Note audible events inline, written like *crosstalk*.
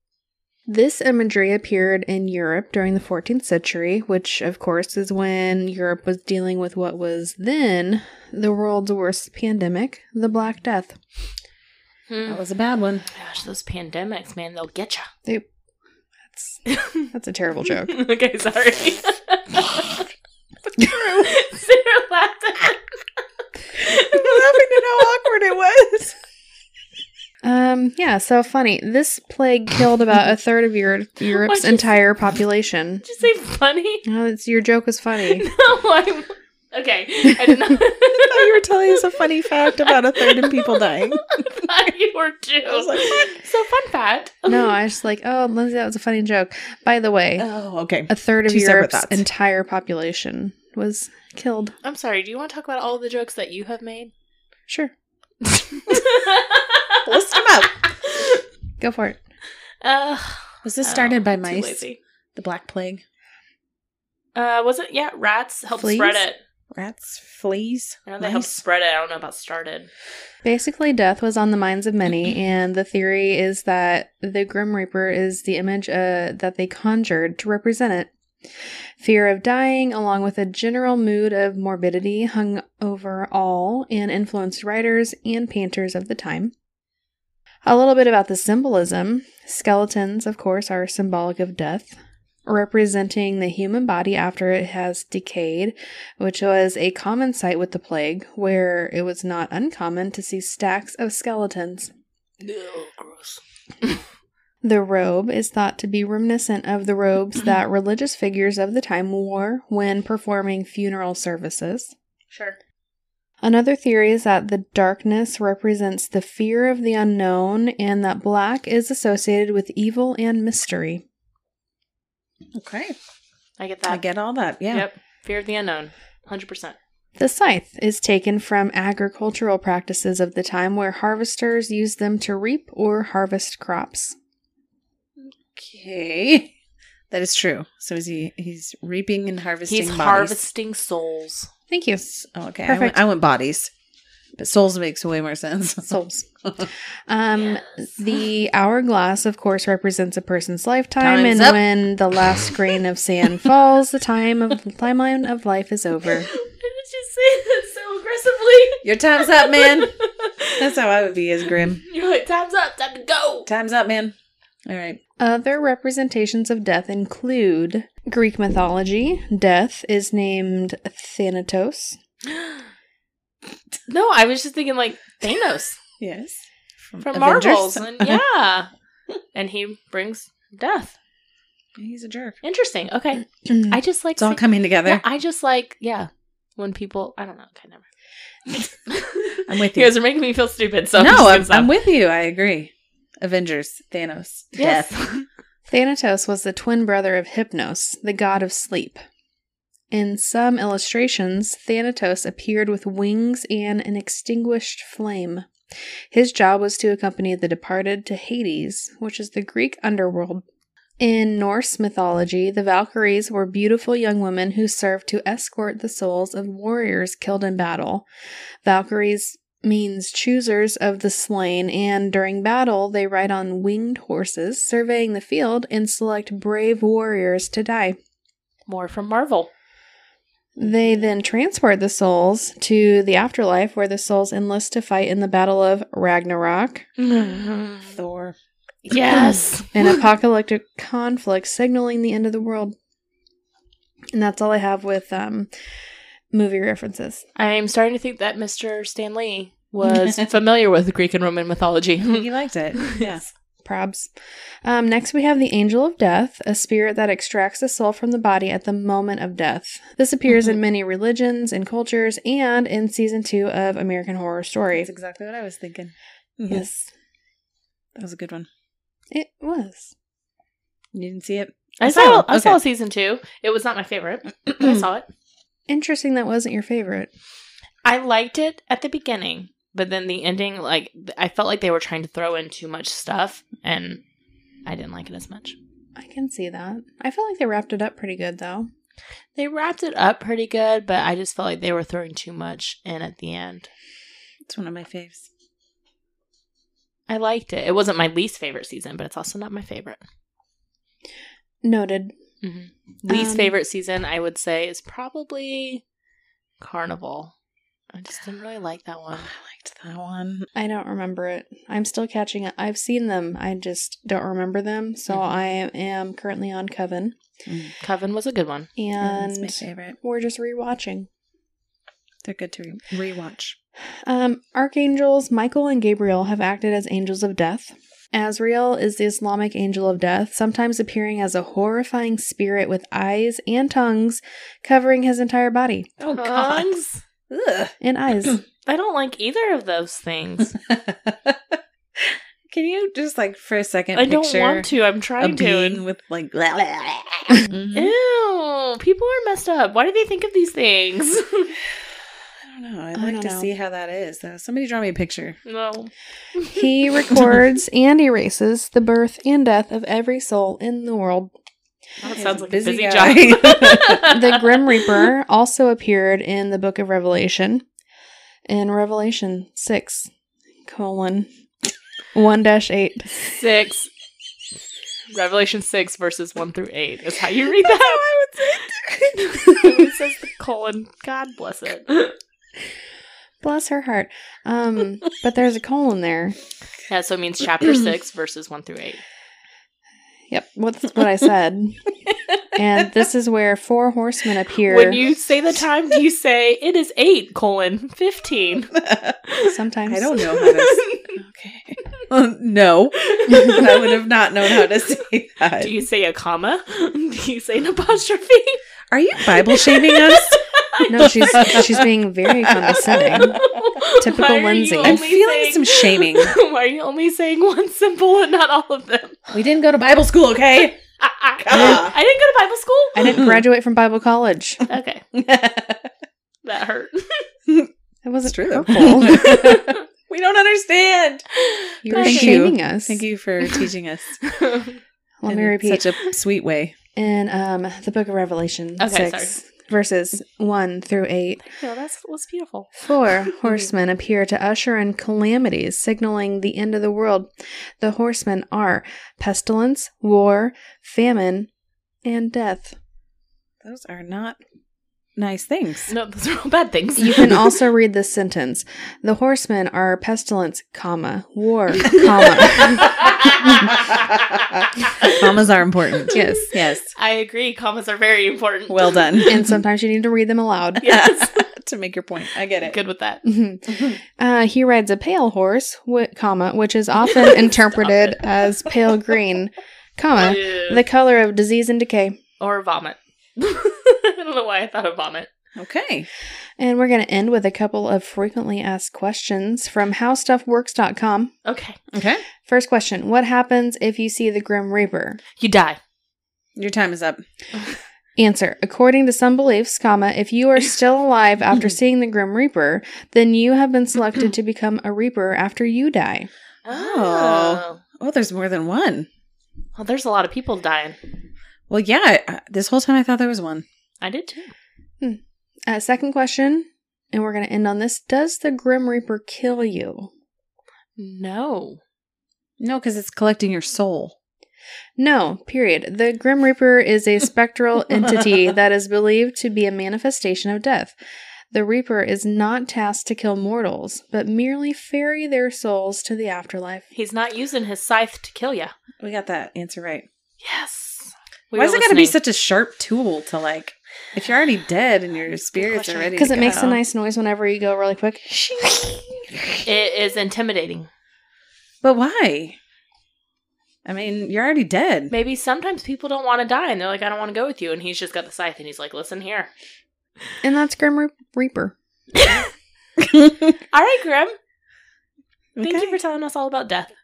This imagery appeared in Europe during the 14th century, which, of course, is when Europe was dealing with what was then the world's worst pandemic, the Black Death. Hmm. That was a bad one. Gosh, those pandemics, man, they'll get They, that's, you. that's a terrible *laughs* joke. *laughs* okay, sorry. Sarah laughed at laughing at how awkward it was. Um, yeah, so funny. This plague killed about a third of Euro- Europe's Why'd you entire population. *laughs* Did you say funny? Oh, it's, your joke was funny. *laughs* *laughs* No, I'm okay. I did *laughs* not. *laughs* I thought you were telling us a funny fact about a third of people dying. thought you were too. I was like, what? so fun fact. No, I was just like, oh, Lindsay, that was a funny joke. By the way, Oh, okay. a third of two separate Europe's thoughts. entire population was killed. *laughs* I'm sorry. Do you want to talk about all the jokes that you have made? Sure, List them *laughs* up. go for it. Uh, Was this started by Oh, too mice? lazy. The Black Plague? Uh, was it? Yeah, rats helped Fleas? spread it. Rats? Fleas? I know they helped mice? spread it. I don't know about started. Basically, death was on the minds of many, *clears throat* and the theory is that the Grim Reaper is the image uh, that they conjured to represent it. Fear of dying, along with a general mood of morbidity, hung over all and influenced writers and painters of the time. A little bit about the symbolism. Skeletons, of course, are symbolic of death, representing the human body after it has decayed, which was a common sight with the plague, where it was not uncommon to see stacks of skeletons. Ew, gross. The robe is thought to be reminiscent of the robes that religious figures of the time wore when performing funeral services. Sure. Another theory is that the darkness represents the fear of the unknown and that black is associated with evil and mystery. Okay. I get that. I get all that. Yeah. Yep. Fear of the unknown. Hundred percent. The scythe is taken from agricultural practices of the time where harvesters used them to reap or harvest crops. Okay. That is true. So is he he's reaping and harvesting He's bodies. harvesting souls. Thank you. Oh, okay. I Perfect. went, I went bodies. But souls makes way more sense. *laughs* *laughs* Souls. Um, The hourglass, of course, represents a person's lifetime, Time's and up. when the last grain of *laughs* sand falls, the time of the timeline of life *laughs* is over. did you say that so aggressively? Your time's up, man. That's how I would be as grim. *laughs* You're like, time's up, time to go. Time's up, man. All right. Other representations of death include Greek mythology. Death is named Thanatos. *gasps* *clears throat* no, I was just thinking like Thanos Yes. from Avengers? Marvels, *laughs* and yeah, and he brings death. He's a jerk. Interesting. Okay, I just like It's all see- coming together. Yeah, I just like yeah when people I don't know. Okay, never. *laughs* *laughs* I'm with you you. guys are making me feel stupid. So no, I'm, I'm, just gonna I'm stop. with you. I agree. Avengers, Thanos, yes. death. *laughs* Thanatos was the twin brother of Hypnos, the god of sleep. In some illustrations, Thanatos appeared with wings and an extinguished flame. His job was to accompany the departed to Hades, which is the Greek underworld. In Norse mythology, the Valkyries were beautiful young women who served to escort the souls of warriors killed in battle. Valkyries means choosers of the slain, and during battle, they ride on winged horses, surveying the field, and select brave warriors to die. *laughs* More *clears throat* from Marvel. They then transport the souls to the afterlife, where the souls enlist to fight in the Battle of Ragnarok, Thor. yes. an apocalyptic conflict signaling the end of the world. And that's all I have with um, movie references. I'm starting to think that Mr. Stanley *laughs* was familiar with Greek and Roman mythology. He liked *laughs* it. Yeah. Probs. Um, next, we have the Angel of Death, a spirit that extracts the soul from the body at the moment of death. This appears Mm-hmm. in many religions and cultures and in season two of American Horror Story. That's exactly what I was thinking. Yes, That was a good one. it was. You didn't see it? I Asylum, saw I saw okay. season two. It was not my *clears throat* favorite. I saw it. Interesting that wasn't your favorite. I liked it at the beginning, but then the ending, like th- I felt like they were trying to throw in too much stuff, and I didn't like it as much. I can see that. I feel like they wrapped it up pretty good, though. They wrapped it up pretty good, but I just felt like they were throwing too much in at the end. It's one of my faves. I liked it. It wasn't my least favorite season, but it's also not my favorite. Noted. Least Um, favorite season, I would say, is probably Carnival. I just didn't really like Oh, that one. I liked that one. I don't remember it. I'm still catching up. I've seen them. I just don't remember them. So Mhm. Mm-hmm. I am currently on Coven, Coven was a good one. That's Mm-hmm. my and favorite. we're just rewatching. They're good to re- rewatch. Um, archangels Michael and Gabriel have acted as angels of death. Azrael is the Islamic angel of death, sometimes appearing as a horrifying spirit with eyes and tongues covering his entire body. Oh, Tongues? Ugh. And eyes. I don't like either of those things. *laughs* Can you just like for *laughs* a second I don't picture want to. I'm a trying to. being and- with like Mhm. Ew, people are messed up. Why do they think of *laughs* these things? *laughs* I don't know. I'd I like don't to know. see how that is. Though. Somebody draw me a picture. no. He records and erases the birth and death of every soul in the world. That He's sounds a like a busy, busy *laughs* job. guy. The Grim Reaper also appeared in the book of Revelation in Revelation 6 colon 1 dash 8. *laughs* six. Revelation six verses one through eight is how you read that. *laughs* *laughs* it says the colon. God bless it. Bless her heart. Um, but there's a colon there. Yeah, so it means *clears throat* chapter six verses one through eight. Yep, what's *laughs* what I said. And this is where four horsemen appear. When you say the time, do you say it is eight *laughs* colon fifteen? sometimes I don't know how to. s- okay. *laughs* Um, no, *laughs* I would have not known how to *laughs* say that. Do you say a comma? *laughs* Do you say an apostrophe? Are you Bible shaming us? *laughs* No, she's she's being very condescending. Typical Why are you Lindsay. only I'm feeling saying- some shaming. *laughs* Why are you only saying one symbol and not all of them? *laughs* We didn't go to Bible school, okay? Ah, ah. Ah. I didn't go to Bible school. *laughs* I didn't graduate from Bible college. *laughs* Okay, that hurt. That That's wasn't true. helpful. *laughs* we don't understand. *laughs* You were Thank you. shaming us. Thank you for teaching us. Let in me repeat. Such a sweet way. in um the book of Revelation Okay, six verses one through eight. *laughs* no, that was beautiful. *laughs* Four horsemen appear to usher in calamities, signaling the end of the world. The horsemen are pestilence, war, famine, and death. Those are not nice things. No, those are all bad things. *laughs* You can also read this sentence. The horsemen are pestilence, comma, war, comma. *laughs* Commas are important. Yes. Yes. I agree. Commas are very important. Well done. and sometimes you need to read them aloud. *laughs* yes, to make your point. I *laughs* get it. good with that. Mhm. uh, he rides a pale horse, wi- comma, which is often interpreted it. as pale green, comma, Ew. the color of disease and decay. or vomit. *laughs* I don't know why I thought of vomit. Okay. And we're going to end with a couple of frequently asked questions from howstuffworks.com. Okay, Okay. First question What happens if you see the Grim Reaper? you die. Your time is up. Answer According to some beliefs, comma, if you are still alive after seeing the Grim Reaper, then you have been selected to become a Reaper after you die. Oh. Oh, there's more than one. Well, there's a lot of people dying. Well, yeah. I- This whole time I thought there was one. I did too. Uh, second question, and we're going to end on this. Does the Grim Reaper kill you? No. No, because it's collecting your soul. No, period. The Grim Reaper is a spectral entity that is believed to be a manifestation of death. The Reaper is not tasked to kill mortals, but merely ferry their souls to the afterlife. He's not using his scythe to kill you. We got that answer right. Yes. Why is it got to be such? such a sharp tool to like? If you're already dead and your spirits are Question. ready, Because it makes a go. nice noise whenever you go really quick. *laughs* It is intimidating. But why? I mean, you're already dead. *laughs* Maybe sometimes people don't want to die and they're like, I don't want to go with you. And he's just got the scythe and he's like, listen here. And that's Grim Re- Reaper. All right, Grim. *laughs* Thank Okay. you for telling us all about death.